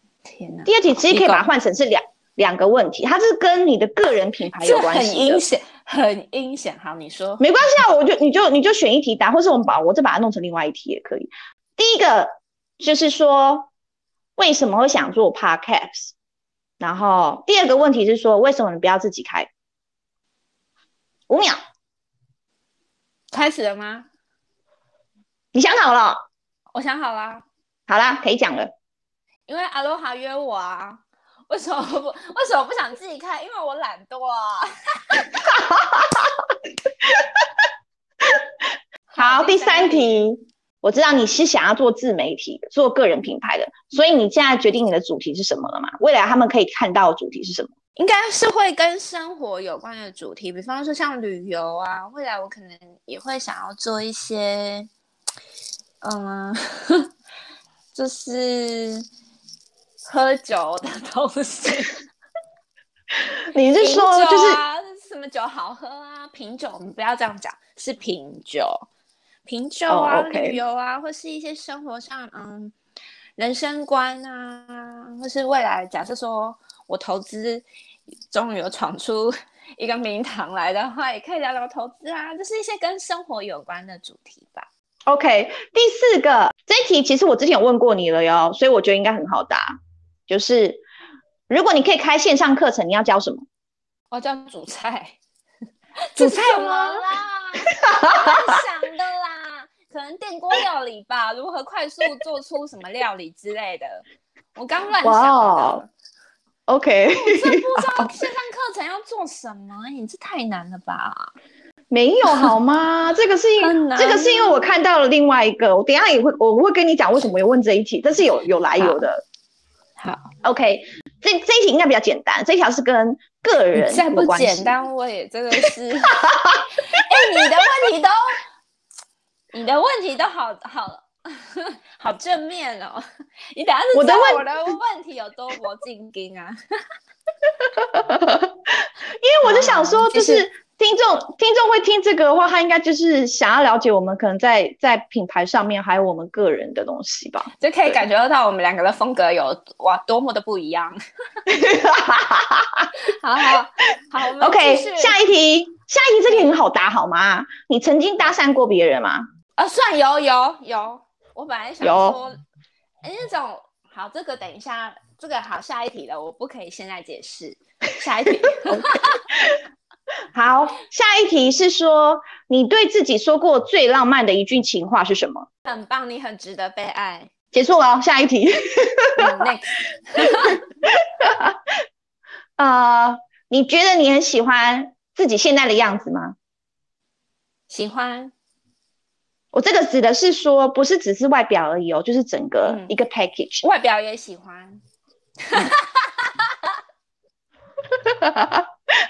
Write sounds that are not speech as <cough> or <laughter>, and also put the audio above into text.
天哪，第二题其实可以一个把它换成是两两个问题，它是跟你的个人品牌有这关很系的阴。险，很阴险。好，你说没关系啊，我就你就你就选一题答，或是我们把我再把它弄成另外一题也可以。第一个就是说为什么会想做 podcast，然后第二个问题是说为什么你不要自己开？五秒，开始了吗？你想好了？我想好啦，好啦，可以讲了。因为阿罗哈约我啊，为什么不为什么不想自己开？因为我懒惰啊。好，第三，题，我知道你是想要做自媒体的，做个人品牌的，所以你现在决定你的主题是什么了吗？未来他们可以看到的主题是什么？应该是会跟生活有关的主题，比方说像旅游啊，未来我可能也会想要做一些，嗯， <laughs> 就是喝酒的东西，你是品说酒就是啊什么酒好喝啊？品酒，我们不要这样讲，是品酒，品酒哦啊，OK 旅游啊，或是一些生活上，嗯，人生观啊，或是未来，假设说我投资终于有闯出一个名堂来的话，也可以聊聊投资啊，就是一些跟生活有关的主题吧。 OK，第四个这一题其实我之前有问过你了哟，所以我觉得应该很好答。就是如果你可以开线上课程，你要教什么？哦，叫主 <laughs> 菜，煮这是菜什么吗啦？乱想的啦， <laughs> 可能电锅料理吧，如何快速做出什么料理之类的。我刚乱想哇哦的， OK，这不知 <laughs> 道线上课程要做什么，你这太难了吧？ <laughs> 没有好吗？这个是因很难这个是因为我看到了另外一个，我等一下也会我会跟你讲为什么我问这一题，这是有有来由的。好， OK，这这一题应该比较简单，这一条是跟个人再不有关系简单，我也真 <laughs> 的是，哎、你的问题都，你的问题都好好 <laughs> 好正面哦，你等下是我的知道问我的问题有多么进京啊？因为我就想说，好就继续是听众听众会听这个的话，他应该就是想要了解我们可能在在品牌上面还有我们个人的东西吧。就可以感觉到我们两个的风格有哇多么的不一 <laughs> 样。好好好我们 OK，继续下一题，下一题这题很好答好吗？你曾经搭讪过别人吗？啊，算有有有，我本来想有说，哎，那种好，这个等一下，这个好，下一题了，我不可以现在 <laughs> 解释。下一题，好，下一题是说你对自己说过最浪漫的一句情话是什么？很棒，你很值得被爱。结束了哦，下一题。 <laughs> 嗯 Next，呃，你觉得你很喜欢自己现在的样子吗？喜欢我这个指的是说，不是只是外表而已哦，就是整个嗯一个 package。外表也 <laughs> 喜欢，